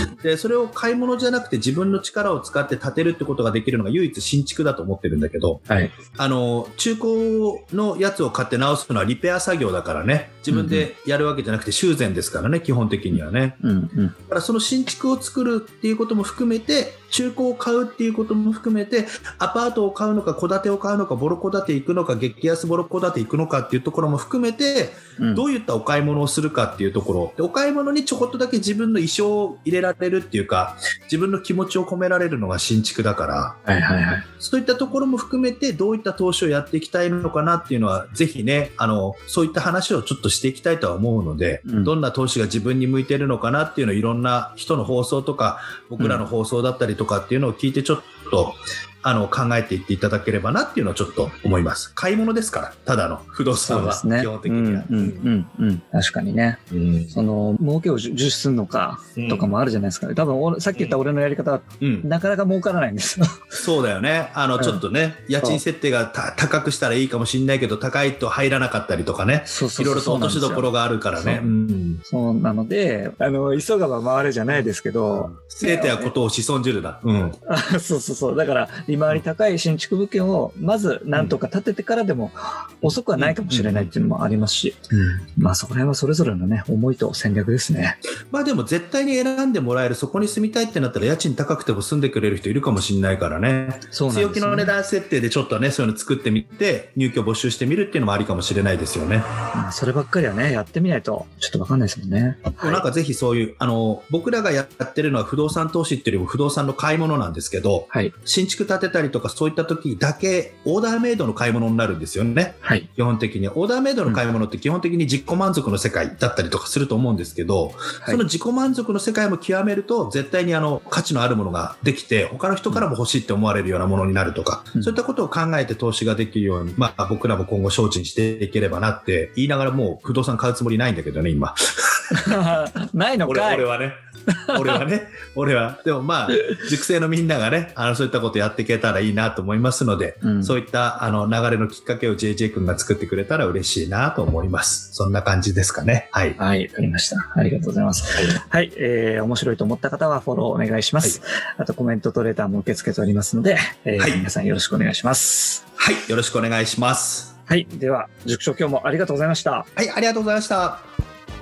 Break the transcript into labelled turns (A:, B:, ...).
A: で、それを買い物じゃなくて自分の力を使って建てるってことができるのが唯一新築だと思ってるんだけど、
B: はい。
A: あの、中古のやつを買って直すのはリペア作業だからね。自分でやるわけじゃなくて修繕ですからね、基本的にはね。
B: うん、うん。
A: だからその新築を作るっていうことも含めて、中古を買うっていうことも含めて、アパートを買うのか、戸建てを買うのか、ボロ戸建て行くのか、激安ボロ戸建て行くのかっていうところも含めて、
B: うん
A: どういったお買い物をするかっていうところ。でお買い物にちょこっとだけ自分の意匠を入れられるっていうか、自分の気持ちを込められるのが新築だから。
B: はいはいはい。
A: そういったところも含めて、どういった投資をやっていきたいのかなっていうのは、ぜひね、あの、そういった話をちょっとしていきたいとは思うので、
B: うん
A: どんな投資が自分に向いてるのかなっていうのを、いろんな人の放送とか、僕らの放送だったりとかっていうのを聞いて、ちょっと、あの、考えていっていただければなっていうのはちょっと思います。買い物ですから、ただの不動
B: そう
A: 産
B: で
A: は、
B: すね。
A: 基本的には。
B: うん、うん、うんうん。確かにね。
A: うん
B: その、儲けを重視するのか
A: うん
B: とかもあるじゃないですか。多分俺、さっき言った俺のやり方は、
A: うん
B: なかなか儲からないんですよ。
A: そうだよね。あの、
B: うん
A: ちょっとね、家賃設定がた高くしたらいいかもしれないけど、高いと入らなかったりとかね。
B: そう そ
A: いろいろと落としどころがあるからね
B: そう。そうなので、あの、急がば回れじゃないですけど、
A: 生てはことを子孫じるだ。うん。
B: あ そうそうそう。だから、利回り高い新築物件を、まずなんとか建ててからでも、遅くはないかもしれないっていうのもありますし、まあそこら辺はそれぞれのね、思いと戦略ですね。
A: まあでも絶対に選んでもらえる、そこに住みたいってなったら家賃高くても住んでくれる人いるかもしれないからね。
B: そうなんです、
A: 強
B: ね。
A: 気の値段設定でちょっとね、そういうの作ってみて、入居募集してみるっていうのもありかもしれないですよね。
B: まあそればっかりはね、やってみないと、ちょっとわかんないですもんね。
A: なんかぜひそういう、あの、僕らがやってるのは不動産投資っていうよりも不動産の買い物なんですけど、
B: はい。はい。
A: 新築建てたりとかそういった時だけオーダーメイドの買い物になるんですよね。
B: はい。
A: 基本的に。オーダーメイドの買い物って基本的に自己満足の世界だったりとかすると思うんですけど、
B: はい
A: その自己満足の世界も極めると、絶対にあの価値のあるものができて、他の人からも欲しいって思われるようなものになるとか、
B: うん
A: そういったことを考えて投資ができるように、まあ僕らも今後精進していければなって言いながらもう不動産買うつもりないんだけどね、今。
B: ないの
A: 俺
B: かい
A: 俺はね。俺は ね。俺は。でもまあ、熟成のみんながね、あの、そういったことやっていけたらいいなと思いますので、
B: うん
A: そういったあの流れのきっかけを JJ 君が作ってくれたら嬉しいなと思います。そんな感じですかね。はい。
B: はい、わかりました。ありがとうございます。はい、えー、面白いと思った方はフォローお願いします。あとコメントとレターも受け付けておりますので、えー
A: はい
B: 皆さんよろしくお願いします。
A: はい。よろしくお願いします。
B: はい、では、塾長今日もありがとうございました。
A: はい。ありがとうございました。